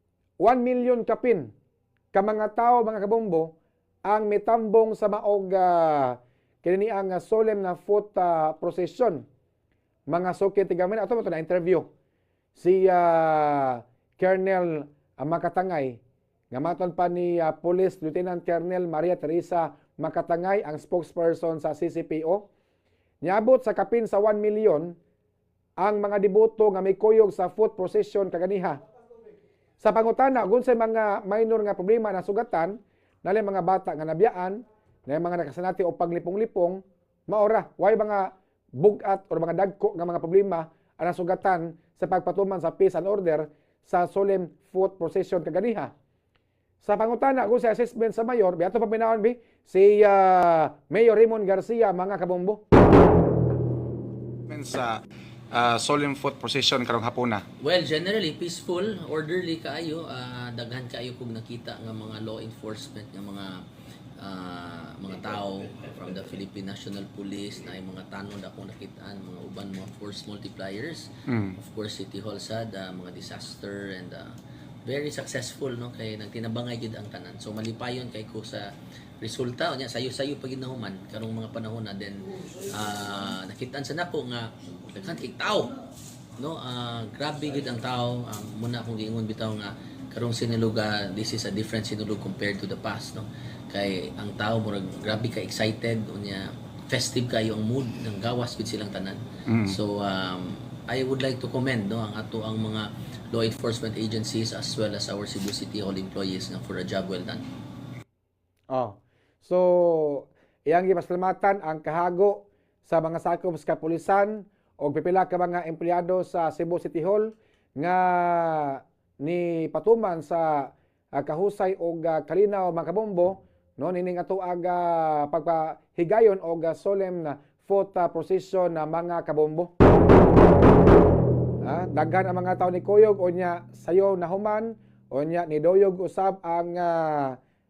1 million kapin ka mga tao mga kabombo ang mitambong sa maog uh, kini ang uh, solemn na foot uh, procession. Mga sukit tigamin ato mo na interview? Si uh, Colonel uh, Makatangay. Nga maton pa ni uh, Police Lieutenant Colonel Maria Teresa Makatangay ang spokesperson sa CCPO niabot sa kapin sa 1 million ang mga deboto nga may kuyog sa foot procession kaganiha. Sa pangutana kung sa mga minor nga problema na sugatan nali mga bata nga nabiyaan na mga nakasanati o paglipong-lipong maora way mga bugat o mga dagko nga mga problema ang nasugatan sa pagpatuman sa peace and order sa solemn foot procession kaganiha sa pangutana kung sa assessment sa mayor biato pa pinawon bi si ah, Mayor Raymond Garcia mga kabombo sa uh, solemn foot procession karong hapuna. Well, generally peaceful, orderly kaayo, ah, daghan kaayo kog nakita nga mga law enforcement nga mga ah, mga tao from the Philippine National Police na mga tanod ako nakitaan mga uban mga force multipliers. Of course City Hall sad ah, mga disaster and ah, very successful no? Kay nagtinabangay gid ang tanan. So malipayon kay ko sa resulta. Unya sayo-sayo pag ginahuman karong mga panahon na then ah, nakitaan sa nako nga daghan kay tao. No? Ah, grabe gid ang tao. Um, muna akong giingon bitaw nga karong siniluga this is a different sinulog compared to the past no? Kay ang tao murag grabe ka excited. Unya festive kayo ang mood ng gawas gid silang tanan. So um, I would like to commend no ang ato ang mga law enforcement agencies as well as our Cebu City Hall employees no, for a job well done Oh. So, iyang gipasalamatan ang kahago sa mga sakop sa kapulisan o pipila ka mga empleyado sa Cebu City Hall nga ni patuman sa ah, kahusay o kalinaw mga kabombo no nining ato aga pagpahigayon og ah, solemn na ah, procession na mga kabombo. Ah, daghan ang mga tao ni Kuyog o nya sayo nahuman o nya ni Doyog usab ang ah,